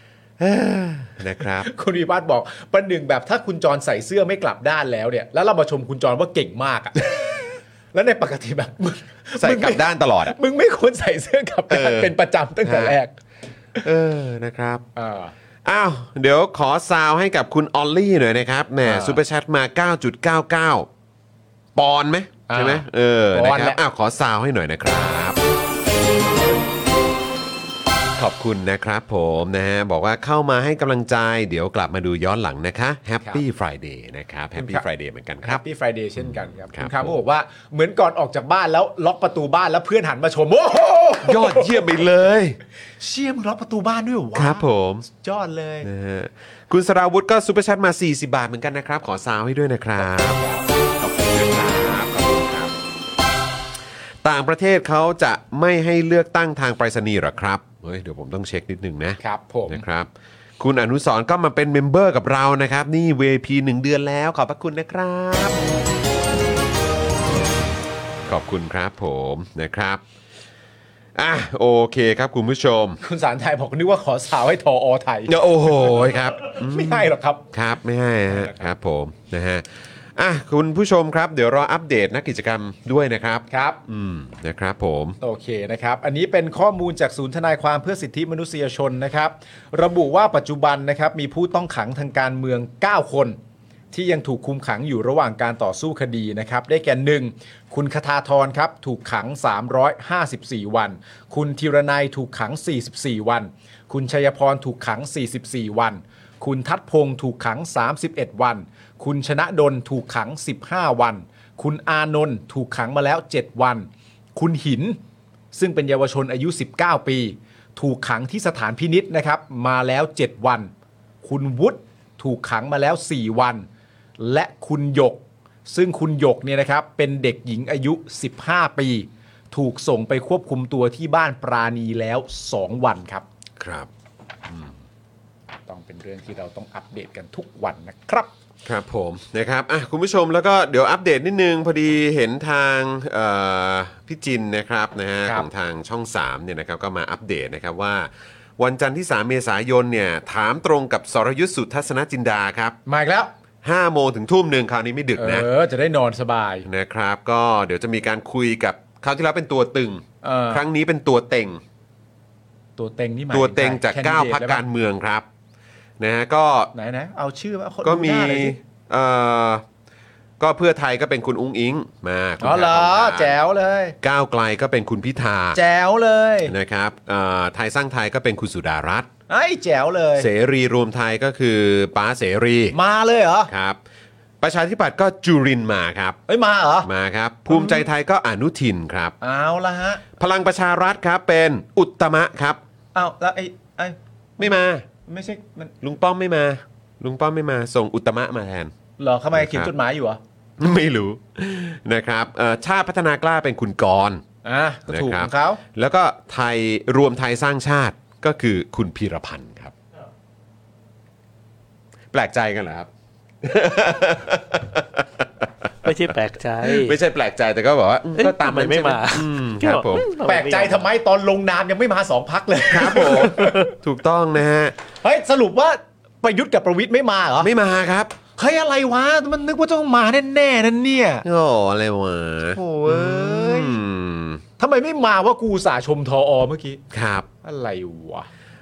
นะครับ คุณวิวัฒน์บอกประหนึ่งแบบถ้าคุณจรใส่เสื้อไม่กลับด้านแล้วเนี่ย แล้วเรามาชมคุณจรว่าเก่งมาก อะ แล้วใน ปกติแบบมึง ใส่กลับด้านตลอดอะ มึงไม่ควรใส่เสื้อกลับด้าน เออ เป็นประจำตั้งแต่แรก เออนะครับ เออ อ้าว เดี๋ยวขอซาวให้กับคุณออลลี่หน่อยนะครับแหม อ่า ซูเปอร์แชทมา 9.99 ปอนด์ไหมใช่ไหม อ่า เออ ป นะ อนด์ ครับ แหละ อ้าวขอซาวให้หน่อยนะครับ ขอบคุณนะครับผมนะฮะ บอกว่าเข้ามาให้กำลังใจเดี๋ยวกลับมาดูย้อนหลังนะคะ Happy Friday นะครับ Happy Friday เหมือนกันค ค รั รับ บพี่ไฟเดย์เช่นกันครับ ครับ ณคาโมบอกว่าเหมือนก่อนออกจากบ้านแล้วล็อกประตูบ้านแล้วเพื่อนหันมาชม โอ้โห ยอดเยี่ยมไปเลย เชี่ยมงล็อกประตูบ้านด้วยเหอวะ ครับผม ยอดเลย นะฮะคุณสราวุธก็ซูเปอร์แชทมา 40 บาทเหมือนกันนะครับ ขอซาวให้ด้วยนะครับขอบคุณนะครับขอบคุณครับ ต่างประเทศเขาจะไม่ให้เลือกตั้งทางไปรษณีย์เหรอครับเฮ้ยเดี๋ยวผมต้องเช็คนิดนึงนะครับ ผม นะครับ คุณอนุสรณ์ก็มาเป็นเมมเบอร์กับเรานะครับ นี่ VP หนึ่งเดือนแล้ว ขอบพระคุณนะครับ ขอบคุณครับผมนะครับอ่ะโอเคครับคุณผู้ชม คุณสารไทยบอกนึกว่าขอสาวให้ทออไทย โอ้โหครับ ไม่ให้หรอกครับ ครับไม่ให้ฮะครับผมนะฮะอ่ะคุณผู้ชมครับ เดี๋ยวรออัปเดตนักกิจกรรมด้วยนะครับ ครับ อืมนะครับผม โอเคนะครับ อันนี้เป็นข้อมูลจากศูนย์ทนายความเพื่อสิทธิมนุษยชนนะครับ ระบุว่าปัจจุบันนะครับมีผู้ต้องขังทางการเมือง 9 คน ที่ยังถูกคุมขังอยู่ระหว่างการต่อสู้คดีนะครับ ได้แก่หนึ่งคุณคทาธรครับ ถูกขัง 354 วัน คุณธีรนัยถูกขัง 44 วัน คุณชัยพรถูกขัง 44 วัน คุณทัดพงศ์ถูกขัง 31 วัน คุณชนะดลถูกขัง 15 วัน คุณอานนท์ถูกขังมาแล้ว 7 วัน คุณหิน ซึ่งเป็นเยาวชนอายุ 19 ปี ถูกขังที่สถานพินิษนะครับ มาแล้ว 7 วัน คุณวุฒิถูกขังมาแล้ว 4 วัน และคุณหยก ซึ่งคุณหยกเนี่ยนะครับ เป็นเด็กหญิงอายุ 15 ปี ถูกส่งไปควบคุมตัวที่บ้านปราณีแล้ว 2 วันครับ ครับ ต้องเป็นเรื่องที่เราต้องอัปเดตกันทุกวันนะครับ ครับผมนะครับอ่ะคุณผู้ชมแล้วก็เดี๋ยวอัปเดตนิดนึง พอดีเห็นทางเอ่อพี่จินนะครับนะฮะ ครั ข บ องทางช่อง3เนี่ยนะครับก็มาอัปเดตนะครับว่า วันจันทร์ที่ 3 เมษายนเนี่ยถามตรงกับสรยุทธสุทัศนจินดาครับ มาอีกแล้ว 5โมงถึงทุ่มหนึ่งคราวนี้ไม่ดึก เอ นะ อจะได้นอนสบาย นะครับก็เดี๋ยวจะมีการคุยกับคราวที่แล้วเป็นตัวตึง เออ ครั้งนี้เป็นตัวเต็ง ตัวเต็งนี่หมาย ตัวเต็งจาก แคนดิดต 9พัก ได้ กา ปะ รเมืองครับนะฮะก็ ไหนนะเอาชื่อมาคน ก็ ดูห มี น้าหน่อยสิ เอ่อก็เพื่อไทยก็เป็นคุณอุ้งอิงมาคุณ อ๋อเหรอ แพทองทาน แจ๋วเลย ก้าวไกลก็เป็นคุณพิธา แจ๋วเลย นะครับเอ่อไทยสร้างไทยก็เป็นคุณสุดารัตน์ ไอ้แจ๋วเลย เสรีรวมไทยก็คือป้าเสรี มาเลยเหรอ ครับ ประชาธิปัตย์ก็จุรินทร์มาครับ เอ้ยมาเหรอ มาครับ ภูมิใจไทยก็อนุทินครับ เอาละฮะ พลังประชารัฐครับเป็นอุตตมะครับ เอาแล้วไอ้ไอ้ ไม่มา ไม่ใช่มัน ลุงป้อมไม่มา ลุงป้อมไม่มาส่งอุตตมะมาแทน เหรอทำไม นะครับ เขียนจดหมายอยู่เหรอ ไม่รู้นะครับเอ่อชาติพัฒนากล้าเป็นคุณกรณ์ อ่ะก็ถูก นะคขรั องเขา แล้วก็ไทยรวมไทยสร้างชาติก็คือคุณพีรพันธ์ครับ แปลกใจกันเหรอครับ ไม่ใช่แปลกใจ ไม่ใช่แปลกใจแต่ก็บอกว่าอืม เอ๊ะ ก็ตาม ทำไมไม่มา อืมค พี่ รั อบ ก ผม อืทำไม แปลกใจทำไมตอนลงนามยังไม่มาสองพักเลย ครับผมถูกต้องนะฮะ เฮ้ยสรุปว่าประยุทธ์กับประวิทย์ไม่มาเหรอ ไม่มาครับ เฮ้ยอะไรวะมันนึกว่าต้องมาแน่ๆนั่นเนี่ย โอ้อะไรวะ โอ้เอ้ย อืม ทำไมไม่มาว่ากูอุตสาห์ชมทออเมื่อกี้ ครับ อะไรวะ